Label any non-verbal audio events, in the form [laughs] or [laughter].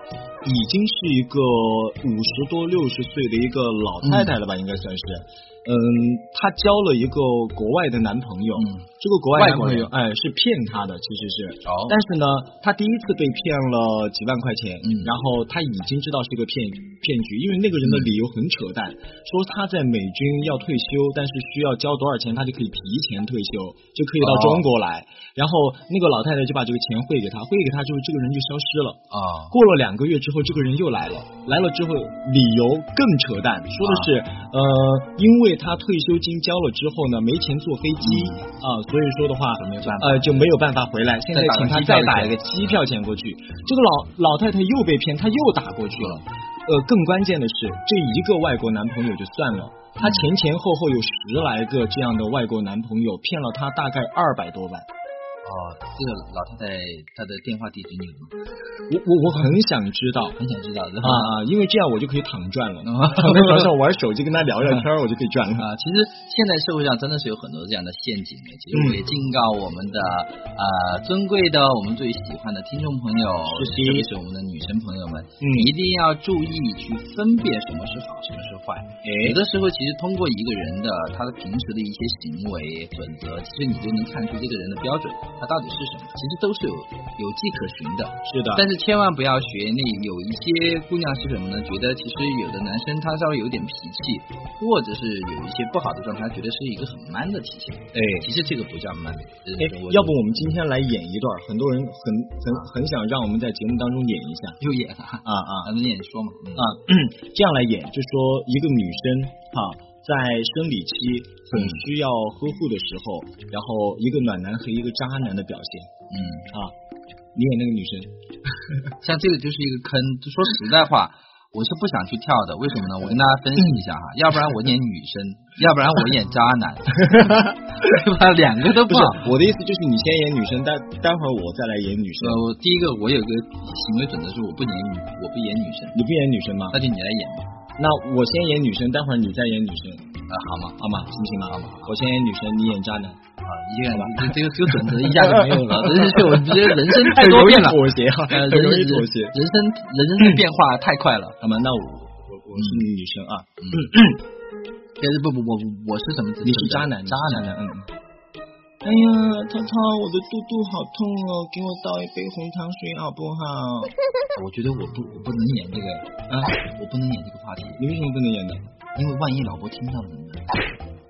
已经是一个五十多六十岁的一个老太太了吧，应该算是。嗯，她交了一个国外的男朋友，嗯这个国外男朋友外哎是骗她的，其实是。哦但是呢，她第一次被骗了几万块钱，嗯然后她已经知道是一个骗骗局，因为那个人的理由很扯淡，说她在美军要退休，但是需要交多少钱，她就可以提前退休，就可以到哦中国来。然后那个老太太就把这个钱汇给他，汇给他之后，这个人就消失了。啊过了两个月之后，这个人又来了，来了之后理由更扯淡，说的是、啊呃，因为他退休金交了之后呢，没钱坐飞机嗯啊、所以说的话没有办法呃就没有办法回来，现在再打个请他机票再的打钱一个机票钱过去。这个老老太太又被骗，她又打过去了。呃，更关键的是，这一个外国男朋友就算了。她嗯前前后后有十来个这样的外国男朋友，骗了她大概二百多万。哦，这个老太太她的电话地址你有吗？我我我很想知道很想知道的啊 [laughs] 啊，因为这样我就可以躺赚了，嗯躺在床上玩手机跟他聊聊天儿，我就可以赚了。啊，其实现在社会上真的是有很多这样的陷阱的。嗯其实我也警告我们的呃尊贵的我们最喜欢的听众朋友，是的特别是我们的女生朋友们，嗯你一定要注意去分辨什么是好，什么是坏。哎有的时候，其实通过一个人的他的平时的一些行为准则，其实你就能看出这个人的标准，他到底是什么。其实都是有有迹可循的。是的，但是千万不要学那有一些姑娘是什么呢？觉得其实有的男生他稍微有点脾气，或者是有一些不好的状态，觉得是一个很 man 的体现。哎其实这个不叫 man，这哎是我，要不我们今天来演一段儿，很多人很很很想让我们在节目当中演一下 [laughs] 又演了，啊啊，咱们演说嘛，嗯啊， [clears throat] 这样来演，就说一个女生啊，在生理期很需要呵护的时候，然后一个暖男和一个渣男的表现嗯，啊，你演那个女生，像这个就是一个坑。就说实在话，我是不想去跳的，为什么呢？我跟大家分析一下哈，要不然我演女生，要不然我演渣男， [laughs] 对吧？两个都不 [laughs] 不好。是我的意思就是你先演女生，待待会儿我再来演女生，呃，我第一个我有个行为准则是我不演女，我不演女生，你不演女生吗？那就你来演吧，呃那我先演女生，待会儿你再演女生，啊，好吗？呃好吗？行不行吗？我先演女生，你演渣男，啊，一个人这这个这个准则一下就没有了，真是我觉得人生太很多容易变 [laughs] 了，妥协啊，呃，很人容易人妥协。人生人生的变化太快了。好吗？那我我我是女生啊，但是不不我我是什么？你是渣男，渣男。男，嗯。哎呀，涛涛，我的肚肚好痛哦，给我倒一杯红糖水好不好？我觉得我不我不能演这个，啊，我不能演这个话题，你为什么不能演呢？因为万一老婆听到了怎么办？